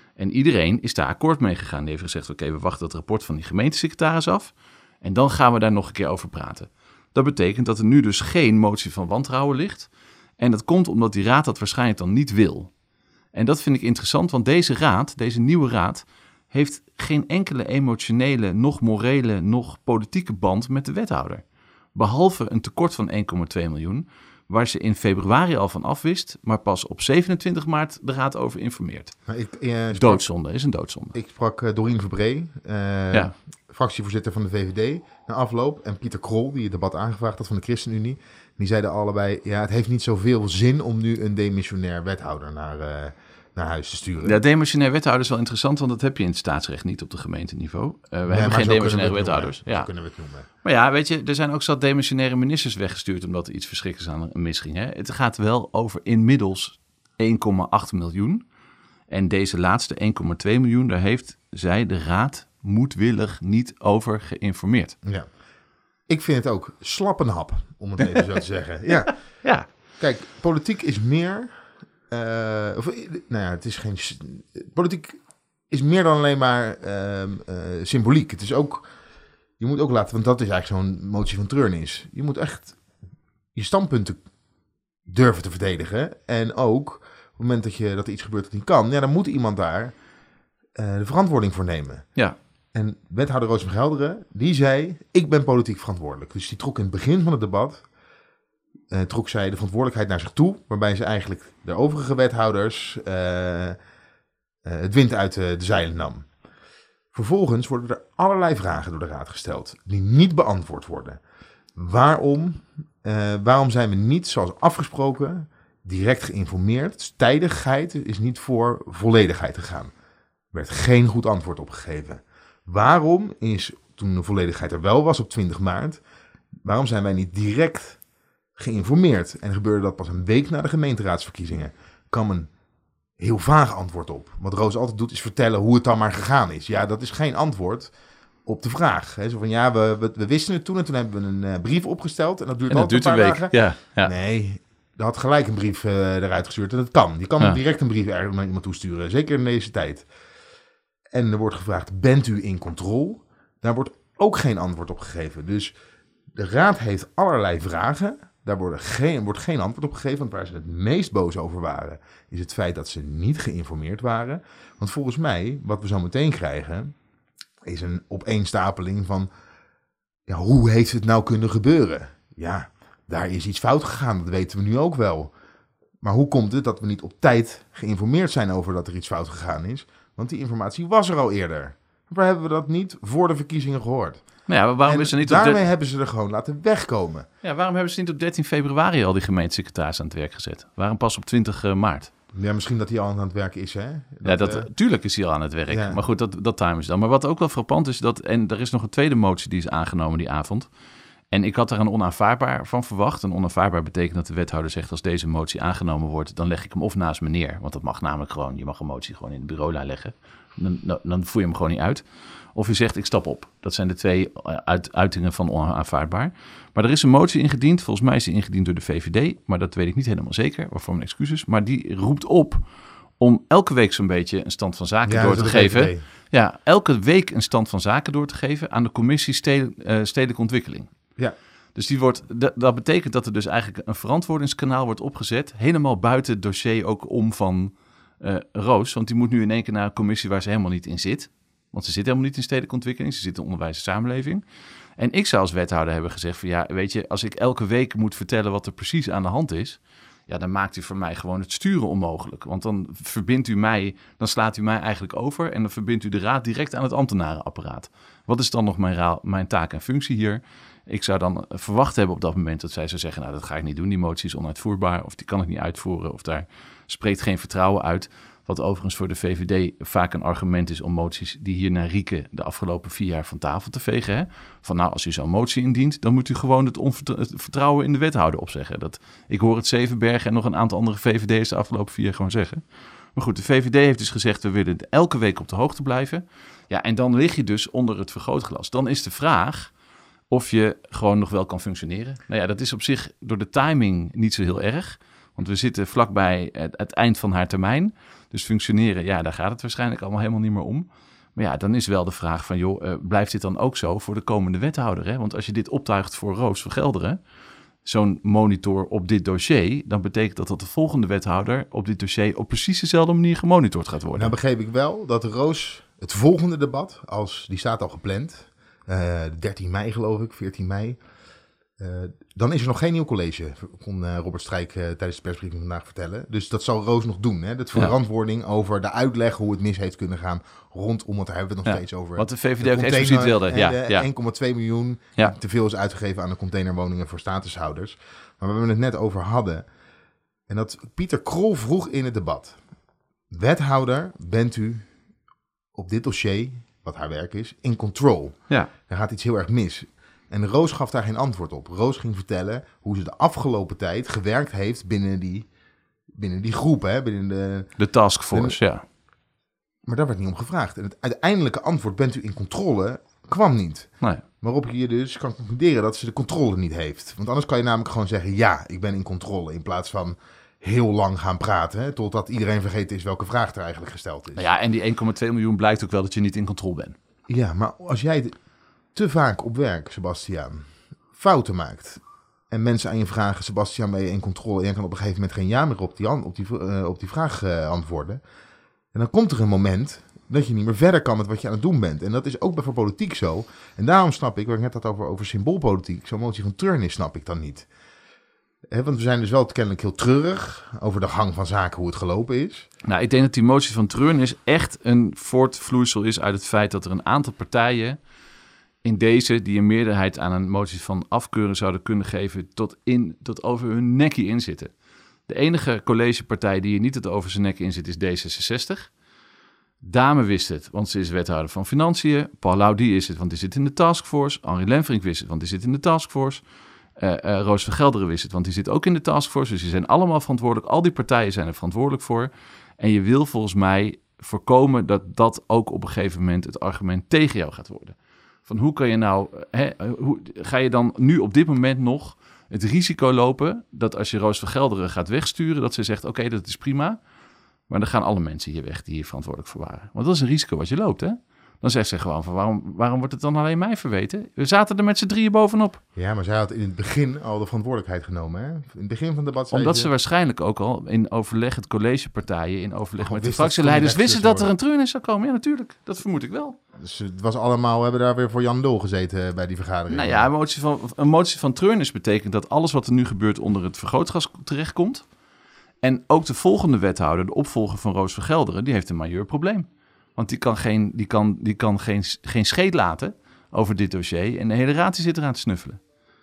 En iedereen is daar akkoord mee gegaan. Die heeft gezegd, oké, we wachten het rapport van die gemeentesecretaris af. En dan gaan we daar nog een keer over praten. Dat betekent dat er nu dus geen motie van wantrouwen ligt. En dat komt omdat die raad dat waarschijnlijk dan niet wil. En dat vind ik interessant, want deze raad, deze nieuwe raad, heeft geen enkele emotionele, nog morele, nog politieke band met de wethouder. Behalve een tekort van 1,2 miljoen, waar ze in februari al van afwist, maar pas op 27 maart de raad over informeert. Maar ik, eh, sprak, Doodzonde is een doodzonde. ik sprak eh, Doreen Verbree, eh, Ja. fractievoorzitter van de VVD, na afloop. En Pieter Krol, die het debat aangevraagd had van de ChristenUnie. Die zeiden allebei, ja, het heeft niet zoveel zin om nu een demissionair wethouder naar, naar huis te sturen. Ja, demissionair wethouder is wel interessant, want dat heb je in het staatsrecht niet op de gemeenteniveau. Eh, we hebben geen demissionaire wethouders. noemen. Zo Ja. kunnen we het noemen. Maar ja, weet je, er zijn ook zat demissionaire ministers weggestuurd omdat er iets verschrikkelijks aan misging. Hè? Het gaat wel over inmiddels 1,8 miljoen. En deze laatste 1,2 miljoen, daar heeft zij, de raad, moedwillig niet over geïnformeerd. Ja. Ik vind het ook slappenhap, om het even zo te zeggen. Ja, Ja. kijk, politiek is meer. Eh, of, eh, nou ja, het is geen. Politiek is meer dan alleen maar ehm, eh, symboliek. Het is ook. Je moet ook laten, want dat is eigenlijk zo'n motie van treurnis. Je moet echt je standpunten durven te verdedigen. En ook op het moment dat, je, dat er iets gebeurt dat niet kan, ja, dan moet iemand daar de verantwoording voor nemen. Ja. En wethouder Roos van Gelderen, die zei, ik ben politiek verantwoordelijk. Dus die trok in het begin van het debat, eh, trok zij de verantwoordelijkheid naar zich toe, waarbij ze eigenlijk de overige wethouders eh, eh, het wind uit de, zeilen nam. Vervolgens worden er allerlei vragen door de raad gesteld, die niet beantwoord worden. Waarom, waarom zijn we niet, zoals afgesproken, direct geïnformeerd? Tijdigheid is niet voor volledigheid gegaan. Er werd geen goed antwoord op gegeven. Waarom is, toen de volledigheid er wel was op 20 maart, waarom zijn wij niet direct geïnformeerd? En gebeurde dat pas een week na de gemeenteraadsverkiezingen? kwam een heel vaag antwoord op. Wat Roos altijd doet, is vertellen hoe het dan maar gegaan is. Ja, dat is geen antwoord op de vraag. Hè? Zo van, ja, we, we, we wisten het toen en toen hebben we een eh, brief opgesteld. En dat duurt En dat duurt een paar week. dagen. Ja, ja. Nee, er had gelijk een brief eh, eruit gestuurd. En dat kan. Je kan Ja. direct een brief ergens naar iemand toesturen. Zeker in deze tijd. En er wordt gevraagd, bent u in controle? Daar wordt ook geen antwoord op gegeven. Dus de raad heeft allerlei vragen. Daar worden geen, wordt geen antwoord op gegeven. Want waar ze het meest boos over waren, is het feit dat ze niet geïnformeerd waren. Want volgens mij, wat we zo meteen krijgen, is een opeenstapeling van... Ja, hoe heeft het nou kunnen gebeuren? Ja, daar is iets fout gegaan, dat weten we nu ook wel. Maar hoe komt het dat we niet op tijd geïnformeerd zijn over dat er iets fout gegaan is? Want die informatie was er al eerder. Waar hebben we dat niet voor de verkiezingen gehoord? Maar ja, waarom En is er niet op daarmee de- hebben ze er gewoon laten wegkomen. ja, waarom hebben ze niet op 13 februari al die gemeentesecretaris aan het werk gezet? Waarom pas op 20 maart? Ja, misschien dat hij al aan het werken is, hè? ja, dat, eh, tuurlijk is hij al aan het werk. ja. Maar goed, dat, dat time is dan. Maar wat ook wel frappant is, dat, en er is nog een tweede motie die is aangenomen die avond. En ik had daar een onaanvaardbaar van verwacht. Een onaanvaardbaar betekent dat de wethouder zegt... als deze motie aangenomen wordt, dan leg ik hem of naast me neer. Want dat mag namelijk gewoon. Je mag een motie gewoon in het bureau leggen. Dan, dan, dan voer je hem gewoon niet uit. Of je zegt, ik stap op. Dat zijn de twee eh, uit, uitingen van onaanvaardbaar. Maar er is een motie ingediend. Volgens mij is die ingediend door de VVD. Maar dat weet ik niet helemaal zeker. Waarvoor mijn excuses. Maar die roept op om elke week zo'n beetje een stand van zaken door te geven. Ja, elke week een stand van zaken door te geven aan de commissie Stedelijke Ontwikkeling. Ja. Dus die wordt, dat betekent dat er dus eigenlijk een verantwoordingskanaal wordt opgezet. Helemaal buiten het dossier ook om van uh, Roos. Want die moet nu in één keer naar een commissie waar ze helemaal niet in zit. Want ze zit helemaal niet in stedelijke ontwikkeling. Ze zit in onderwijs en samenleving. En ik zou als wethouder hebben gezegd van ja, weet je, als ik elke week moet vertellen wat er precies aan de hand is. Ja, dan maakt u voor mij gewoon het sturen onmogelijk. Want dan verbindt u mij, dan slaat u mij eigenlijk over en dan verbindt u de raad direct aan het ambtenarenapparaat. Wat is dan nog mijn, mijn taak en functie hier? Ik zou dan verwacht hebben op dat moment dat zij zou zeggen: Nou, dat ga ik niet doen. Die motie is onuitvoerbaar. Of die kan ik niet uitvoeren. Of daar spreekt geen vertrouwen uit. Wat overigens voor de VVD vaak een argument is om moties die hier naar rieken de afgelopen vier jaar van tafel te vegen. Hè? Van nou, als u zo'n motie indient, dan moet u gewoon het, vertrouwen in de wethouder opzeggen. Dat, ik hoor het Zevenbergen en nog een aantal andere VVD's de afgelopen vier jaar gewoon zeggen. Maar goed, de VVD heeft dus gezegd, we willen elke week op de hoogte blijven. Ja, en dan lig je dus onder het vergrootglas. Dan is de vraag of je gewoon nog wel kan functioneren. Nou ja, dat is op zich door de timing niet zo heel erg. Want we zitten vlakbij het, het eind van haar termijn. Dus functioneren, ja, daar gaat het waarschijnlijk allemaal helemaal niet meer om. Maar ja, dan is wel de vraag van, joh, uh, blijft dit dan ook zo voor de komende wethouder? Hè? Want als je dit optuigt voor Roos van Gelderen, zo'n monitor op dit dossier, dan betekent dat dat de volgende wethouder op dit dossier op precies dezelfde manier gemonitord gaat worden. Nou begreep ik wel dat Roos het volgende debat, als die staat al gepland, 13 eh, mei geloof ik, 14 mei. Uh, dan is er nog geen nieuw college, kon uh, Robert Strijk tijdens de persbriefing vandaag vertellen. Dus dat zal Roos nog doen. Hè? Dat verantwoording over de uitleg hoe het mis heeft kunnen gaan rondom, want daar hebben we het nog steeds over. Wat de VVD ook expliciet wilde. Ja, ja. 1,2 miljoen te veel is uitgegeven aan de containerwoningen voor statushouders. Maar waar we het net over hadden, en dat Pieter Krol vroeg in het debat. Wethouder bent u op dit dossier wat haar werk is, in control. Ja. Er gaat iets heel erg mis. En Roos gaf daar geen antwoord op. Roos ging vertellen hoe ze de afgelopen tijd gewerkt heeft binnen die, binnen die groep, hè, binnen de... De taskforce, ja. Maar daar werd niet om gevraagd. En het uiteindelijke antwoord, bent u in controle, kwam niet. Nee. Waarop je dus kan concluderen dat ze de controle niet heeft. Want anders kan je namelijk gewoon zeggen, ja, ik ben in controle. In plaats van, heel lang gaan praten. Hè, totdat iedereen vergeten is welke vraag er eigenlijk gesteld is. Nou ja, en die 1,2 miljoen blijkt ook wel dat je niet in controle bent. Ja, maar als jij te vaak op werk, Sebastiaan, fouten maakt. En mensen aan je vragen, Sebastiaan, ben je in controle? En jij kan op een gegeven moment geen ja meer op die, op die, uh, op die vraag uh, antwoorden. En dan komt er een moment dat je niet meer verder kan met wat je aan het doen bent. En dat is ook bij voor politiek zo. En daarom snap ik, waar ik net had over, over symboolpolitiek, zo'n motie van Turn is, snap ik dan niet want we zijn dus wel kennelijk heel treurig over de gang van zaken, hoe het gelopen is. Nou, ik denk dat die motie van treurnis echt een voortvloeisel is uit het feit dat er een aantal partijen in deze die een meerderheid aan een motie van afkeuren zouden kunnen geven, tot, in, tot over hun nekje in zitten. De enige collegepartij die hier niet tot over zijn nek in zit, is D66. Dame wist het, want ze is wethouder van Financiën. Paul Laudi is het, want die zit in de taskforce. Henri Lenfrink wist het, want die zit in de taskforce. Uh, uh, Roos van Gelderen wist het, want die zit ook in de taskforce. Dus die zijn allemaal verantwoordelijk. Al die partijen zijn er verantwoordelijk voor. En je wil volgens mij voorkomen dat dat ook op een gegeven moment het argument tegen jou gaat worden. Van hoe kan je nou, hè, hoe, ga je dan nu op dit moment nog het risico lopen dat als je Roos van Gelderen gaat wegsturen, dat ze zegt: Oké, dat is prima. Maar dan gaan alle mensen hier weg die hier verantwoordelijk voor waren. Want dat is een risico wat je loopt, hè? Dan zegt ze gewoon van waarom, waarom wordt het dan alleen mij verweten? We zaten er met z'n drieën bovenop. Ja, maar zij had in het begin al de verantwoordelijkheid genomen. Hè? In het begin van het debat Omdat ze waarschijnlijk ook al in overleg, het collegepartijen, in overleg oh, met de fractieleiders, wisten dat er een treurnis zou komen. Ja, natuurlijk. Dat vermoed ik wel. Dus het was allemaal, we hebben daar weer voor Jan Dol gezeten bij die vergadering. Nou ja, een motie van, een motie van treurnis betekent dat alles wat er nu gebeurt onder het vergrootgas terechtkomt. En ook de volgende wethouder, de opvolger van Roos Vergelderen, die heeft een majeur probleem. Want die kan geen, die kan, die kan geen, geen scheet laten over dit dossier. En de hele raad zit eraan te snuffelen.